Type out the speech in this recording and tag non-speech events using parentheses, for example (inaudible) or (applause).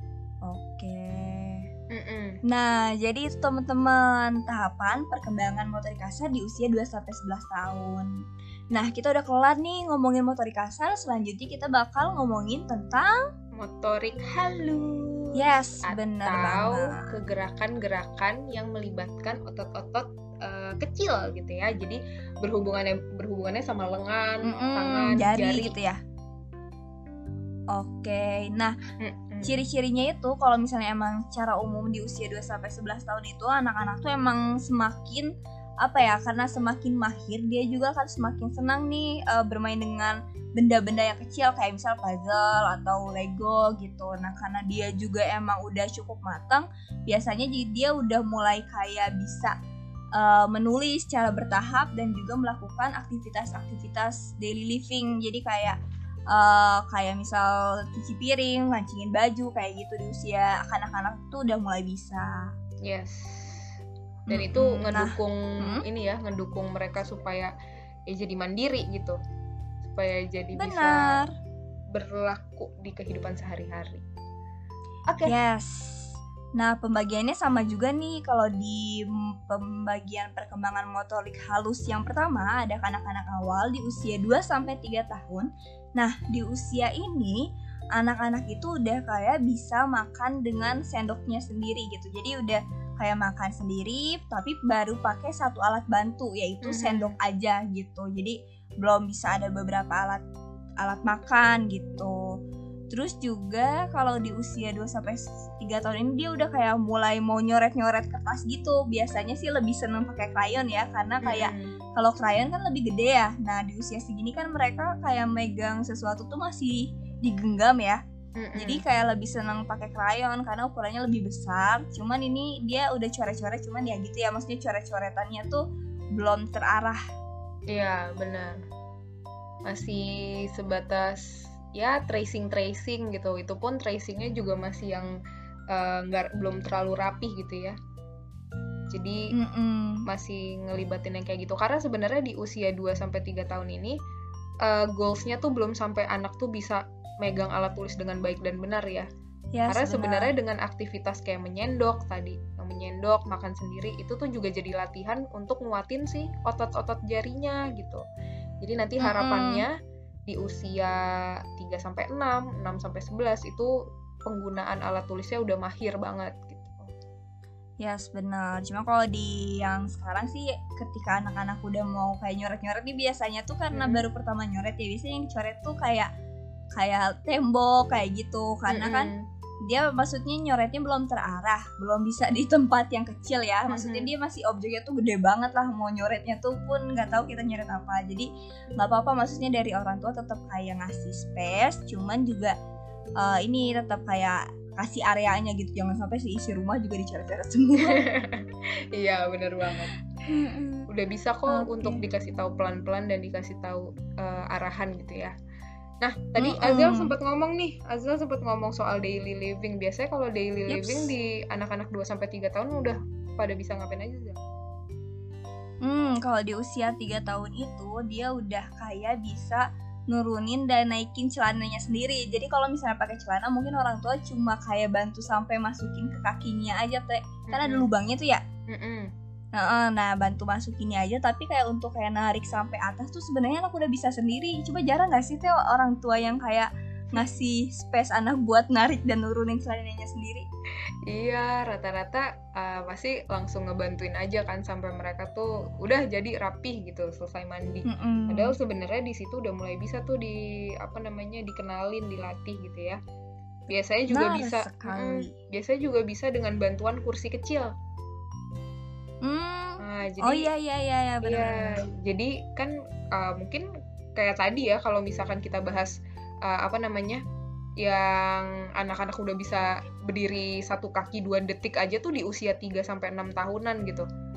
Oke. Okay. nah jadi itu teman-teman tahapan perkembangan motorik kasar di usia 2 sampai 11 tahun Nah, kita udah kelar nih ngomongin motorik kasar, selanjutnya kita bakal ngomongin tentang motorik halus. Yes, benar banget. kegerakan-gerakan yang melibatkan otot-otot uh, kecil gitu ya. Jadi berhubungannya berhubungannya sama lengan, mm -mm, tangan, jari, jari gitu ya. Oke. Nah, mm-hmm. ciri-cirinya itu kalau misalnya emang secara umum di usia 2 sampai 11 tahun itu anak-anak tuh emang semakin apa ya karena semakin mahir dia juga akan semakin senang nih uh, bermain dengan benda-benda yang kecil kayak misal puzzle atau Lego gitu. Nah karena dia juga emang udah cukup matang, biasanya dia udah mulai kayak bisa uh, menulis secara bertahap dan juga melakukan aktivitas-aktivitas daily living. Jadi kayak uh, kayak misal cuci piring, mancingin baju kayak gitu di usia anak-anak tuh udah mulai bisa. Yes dan hmm, itu ngedukung nah, hmm? ini ya ngedukung mereka supaya ya jadi mandiri gitu supaya jadi Benar. bisa berlaku di kehidupan sehari-hari. Oke. Okay. Yes. Nah, pembagiannya sama juga nih kalau di pembagian perkembangan motorik halus yang pertama ada anak-anak awal di usia 2 sampai 3 tahun. Nah, di usia ini anak-anak itu udah kayak bisa makan dengan sendoknya sendiri gitu. Jadi udah kayak makan sendiri tapi baru pakai satu alat bantu yaitu mm -hmm. sendok aja gitu jadi belum bisa ada beberapa alat alat makan gitu terus juga kalau di usia 2 sampai 3 tahun ini dia udah kayak mulai mau nyoret-nyoret kertas gitu biasanya sih lebih seneng pakai krayon ya karena kayak hmm. kalau krayon kan lebih gede ya nah di usia segini kan mereka kayak megang sesuatu tuh masih digenggam ya Mm-mm. Jadi kayak lebih seneng pakai krayon karena ukurannya lebih besar. Cuman ini dia udah coret-coret cuman ya gitu ya maksudnya coret-coretannya tuh belum terarah. Iya, benar. Masih sebatas ya tracing-tracing gitu. Itu pun tracingnya juga masih yang eh, nggak uh, belum terlalu rapih gitu ya. Jadi Mm-mm. masih ngelibatin yang kayak gitu. Karena sebenarnya di usia 2 sampai 3 tahun ini uh, goalsnya tuh belum sampai anak tuh bisa megang alat tulis dengan baik dan benar ya. ya Karena sebenarnya dengan aktivitas kayak menyendok tadi, yang menyendok, makan sendiri itu tuh juga jadi latihan untuk nguatin sih otot-otot jarinya gitu. Jadi nanti harapannya mm -hmm. di usia 3 sampai 6, 6 sampai 11 itu penggunaan alat tulisnya udah mahir banget gitu. Yes, benar. Cuma kalau di yang sekarang sih ketika anak-anak udah mau kayak nyoret-nyoret nih biasanya tuh karena Hmm. baru pertama nyoret ya biasanya yang dicoret tuh kayak kayak tembok kayak gitu karena kan Mm-mm. dia maksudnya nyoretnya belum terarah, belum bisa di tempat yang kecil ya. Maksudnya Mhm. dia masih objeknya tuh gede banget lah mau nyoretnya tuh pun nggak tahu kita nyoret apa. Jadi nggak apa-apa maksudnya dari orang tua tetap kayak ngasih space, cuman juga eh, ini tetap kayak kasih areanya gitu. Jangan sampai seisi rumah juga dicoret-coret semua. (laughs) Iya bener banget. Udah bisa kok Oke. untuk dikasih tahu pelan-pelan dan dikasih tahu eh, arahan gitu ya. Nah tadi Mm-mm. Azel sempat ngomong nih, Azel sempat ngomong soal daily living. Biasanya kalau daily Yups. living di anak-anak 2 sampai 3 tahun udah pada bisa ngapain aja Zel? Hmm, kalau di usia 3 tahun itu dia udah kayak bisa nurunin dan naikin celananya sendiri. Jadi kalau misalnya pakai celana mungkin orang tua cuma kayak bantu sampai masukin ke kakinya aja teh. Kan ada Mm-mm. lubangnya tuh ya. Mm-mm. Heeh, Nah, bantu masukinnya aja tapi kayak untuk kayak narik sampai atas tuh sebenarnya anak udah bisa sendiri. Coba jarang gak sih teh orang tua yang kayak ngasih space anak buat narik dan nurunin celananya sendiri? Iya, rata-rata uh, pasti langsung ngebantuin aja kan sampai mereka tuh udah jadi rapih gitu selesai mandi. Mm-mm. Padahal sebenarnya di situ udah mulai bisa tuh di apa namanya dikenalin, dilatih gitu ya. Biasanya juga Benar bisa. Mm-mm. biasanya juga bisa dengan bantuan kursi kecil. Hmm. Nah, jadi Oh iya iya iya iya benar. Iya, jadi kan uh, mungkin kayak tadi ya kalau misalkan kita bahas uh, apa namanya yang anak-anak udah bisa berdiri satu kaki dua detik aja tuh di usia 3 sampai 6 tahunan gitu.